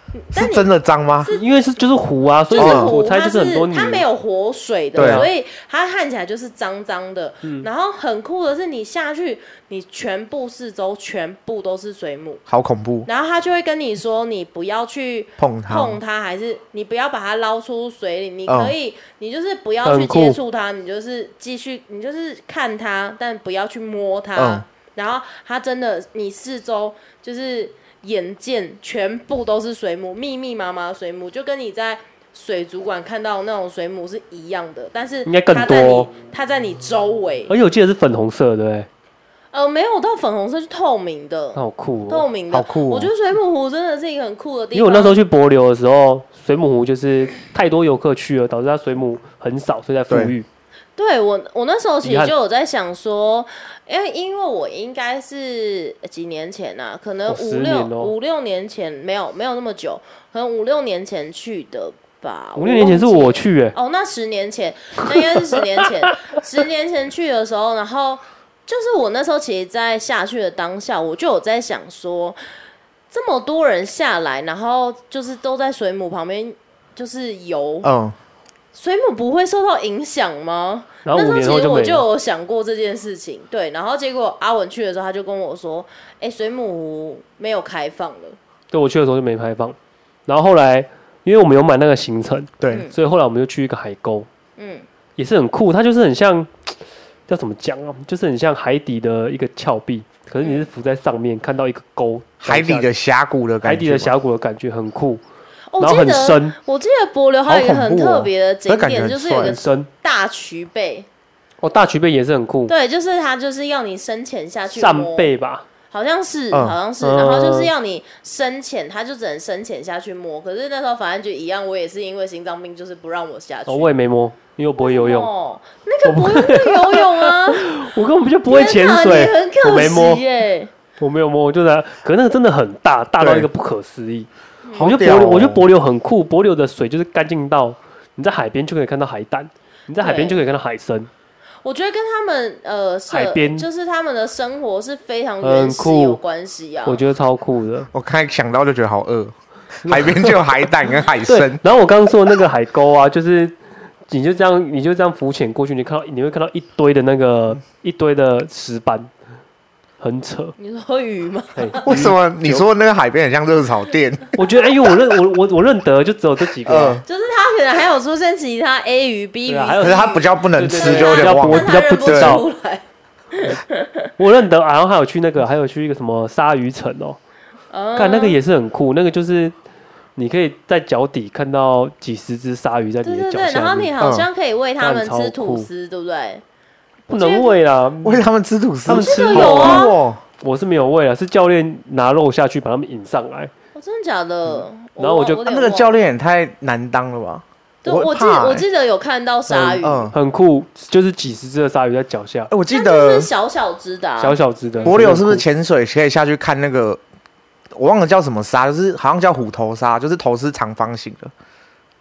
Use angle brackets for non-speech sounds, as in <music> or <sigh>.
但是你真的脏吗？因为是就是湖啊，所以就是我湖，我猜它就是很多女它没有活水的，嗯对啊嗯所以它看起来就是脏脏的。然后很酷的是，你下去，你全部四周全部都是水母，好恐怖，然后他就会跟你说，你不要去碰嗯它，碰它，还是你不要把它捞出水里，你嗯可以，你就是不要去哦很酷接触它，你就是继续，你就是看它，但不要去摸它。哦嗯然后它真的，你四周就是眼见全部都是水母，密密麻麻的水母，就跟你在。水族馆看到那种水母是一样的，但是应该更它在你多哦它在你周围，而且我记得是粉红色的，对不对，呃，没有到粉红色，是透明的，那好酷透哦。明的。好酷哦我觉得水母湖真的是一个很酷的地方。因为我那时候去柏流的时候，水母湖就是太多游客去了，导致它水母很少，所以在富裕。对我，我那时候其遗实憾就有在想说，因为因为我应该是呃几年前呐、可能哦五六10年哦五六年前，没有没有那么久，可能五六年前去的吧。五六年前是我忘记去，哎，哦，那十年前，那应该是十年 <laughs> 前，十年前去的时候，然后就是我那时候其实，在下去的当下，我就有在想说，这么多人下来，然后就是都在水母旁边就是游，啊嗯，水母不会受到影响吗？然后那时啊五候年其后实就我没就了。有想过这件事情，对，然后结果阿文去的时候，他就跟我说：“哎、水母湖没有开放了。对，我去的时候就没开放。然后后来，因为我们有买那个行程，对，所以后来我们就去一个海沟，”嗯，也是很酷。它就是很像，要怎么讲啊？就是很像海底的一个峭壁，可是你是浮在上面，看到一个沟，海底的峡谷的感海觉，底的，峡谷的感觉很酷，哦然我后记很得深，我记得柏流还有一个很特别的景好恐怖哦点，那感觉很就是有一很个深。大渠背，哦，大曲背也是很酷，对，就是它就是要你深潜下去摸扇，贝吧，好像是嗯好像是，嗯然后就是要你深潜，它就只能深潜下去摸。可是那时候反正就一样，我也是因为心脏病，就是不让我下去。哦，我也没摸，因为我不会游泳，哦，那个不用会游泳啊，我根本就 <laughs> 不会潜水天哪你很，我没可摸惜，耶。我没有摸，我就在，可是那个真的很大，大到对一个不可思议。我觉得屌柏流，哦我觉得柏流很酷，柏流的水就是干净到你在海边就可以看到海胆，你在海边对就可以看到海参，我觉得跟他们呃，社海边就是他们的生活是非常很原始酷有关系啊。我觉得超酷的。我刚才想到就 <laughs> 觉得好饿，海边就有海胆跟海对参，，然后我刚刚说的那个海沟啊，就是你就这样你就这样浮潜过去，你看到你会看到一堆的那个一堆的石斑，很扯。你说鱼吗？ <laughs> 嘿，为什么你说那个海边很像热炒店？ <laughs> 我觉得哎，因为我认我我我认得就只有这几个啊，嗯，就是他可能还有出现其他 A 鱼、B 鱼，对啊还可有是它比较不能吃，就有点忘我了。但他比较认不不知道出来。我认得，然后还有去那个还有去一个什么鲨鱼城哦，看看那个也是很酷，那个就是你可以在脚底看到几十只鲨鱼在对你对的脚对，然下后你面，好像可以喂他嗯们那很吃超吐酷司，对不对？不能喂啦，喂他们吃吐司，他们吃这个肉有啊啊，哦，我是没有喂啊，是教练拿肉下去把他们引上来，哦，真的假的？嗯然后我就忘有啊那点个忘教练也太难当了吧？对，我会我记怕欸我记得有看到鲨鱼，嗯，很酷，就是几十只的鲨鱼在脚下哎，，我记但得就是小小只的啊，小小只的。柏柳是不是很酷潜水可以下去看那个？我忘了叫什么鲨，就是好像叫虎头鲨，就是头是长方形的。